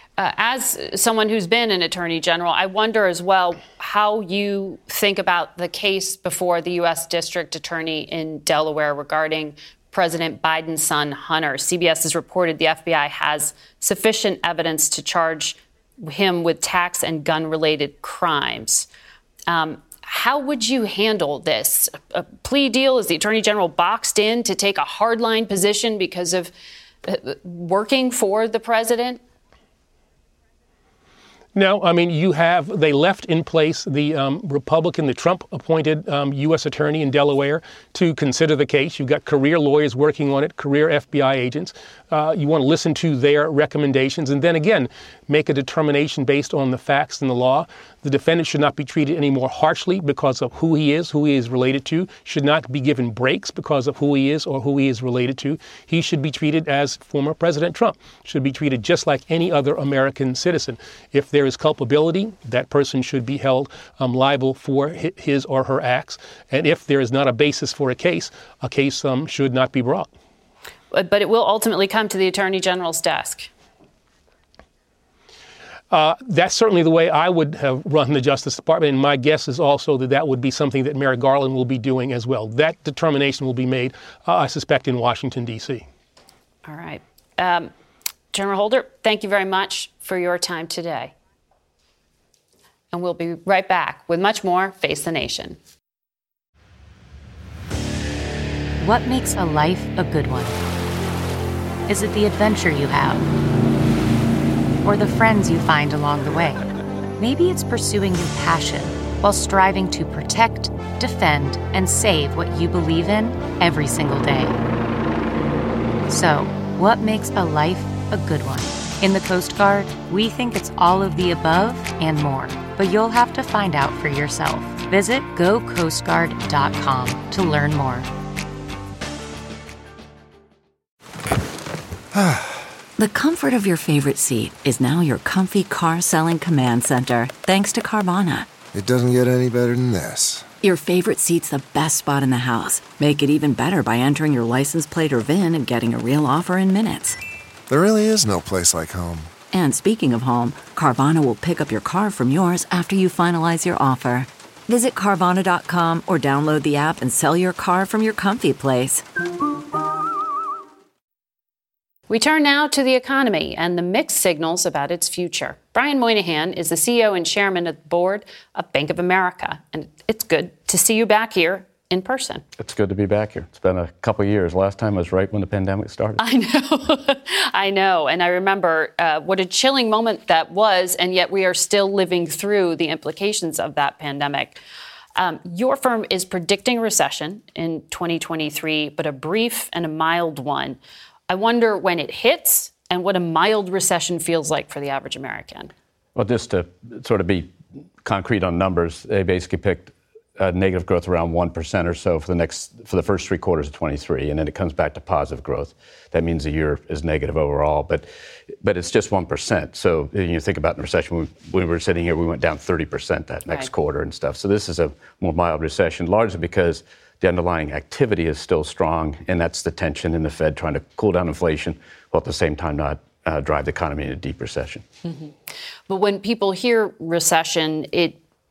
Uh, as someone who's been an attorney general, I wonder as well how you think about the case before the U.S. District Attorney in Delaware regarding President Biden's son, Hunter. CBS has reported the FBI has sufficient evidence to charge him with tax and gun related crimes. Um, how would you handle this? A plea deal? Is the attorney general boxed in to take a hardline position because of uh, working for the president? No, I mean, you have, they left in place the um, Republican, the Trump appointed um, U.S. attorney in Delaware to consider the case. You've got career lawyers working on it, career FBI agents. Uh, you want to listen to their recommendations and then again make a determination based on the facts and the law. The defendant should not be treated any more harshly because of who he is, who he is related to, should not be given breaks because of who he is or who he is related to. He should be treated as former President Trump, should be treated just like any other American citizen. If there is culpability, that person should be held um, liable for his or her acts. And if there is not a basis for a case, a case um, should not be brought but it will ultimately come to the Attorney General's desk. Uh, that's certainly the way I would have run the Justice Department, and my guess is also that that would be something that Merrick Garland will be doing as well. That determination will be made, uh, I suspect, in Washington, D.C. All right. Um, General Holder, thank you very much for your time today. And we'll be right back with much more Face the Nation. What makes a life a good one? Is it the adventure you have? Or the friends you find along the way? Maybe it's pursuing your passion while striving to protect, defend, and save what you believe in every single day. So, what makes a life a good one? In the Coast Guard, we think it's all of the above and more, but you'll have to find out for yourself. Visit gocoastguard.com to learn more. The comfort of your favorite seat is now your comfy car selling command center, thanks to Carvana. It doesn't get any better than this. Your favorite seat's the best spot in the house. Make it even better by entering your license plate or VIN and getting a real offer in minutes. There really is no place like home. And speaking of home, Carvana will pick up your car from yours after you finalize your offer. Visit Carvana.com or download the app and sell your car from your comfy place. We turn now to the economy and the mixed signals about its future. Brian Moynihan is the CEO and chairman of the board of Bank of America, and it's good to see you back here in person. It's good to be back here. It's been a couple years. Last time was right when the pandemic started. I know. I know. And I remember uh, what a chilling moment that was, and yet we are still living through the implications of that pandemic. Um, your firm is predicting recession in 2023, but a brief and a mild one. I wonder when it hits and what a mild recession feels like for the average American. Well, just to sort of be concrete on numbers, they basically picked uh, negative growth around 1% or so for the next for the first three quarters of 23 and then it comes back to positive growth that means the year is negative overall but but it's just 1% so you think about the recession when we were sitting here we went down 30% that next right. quarter and stuff so this is a more mild recession largely because the underlying activity is still strong and that's the tension in the fed trying to cool down inflation while at the same time not uh, drive the economy into deep recession. Mm-hmm. But when people hear recession, it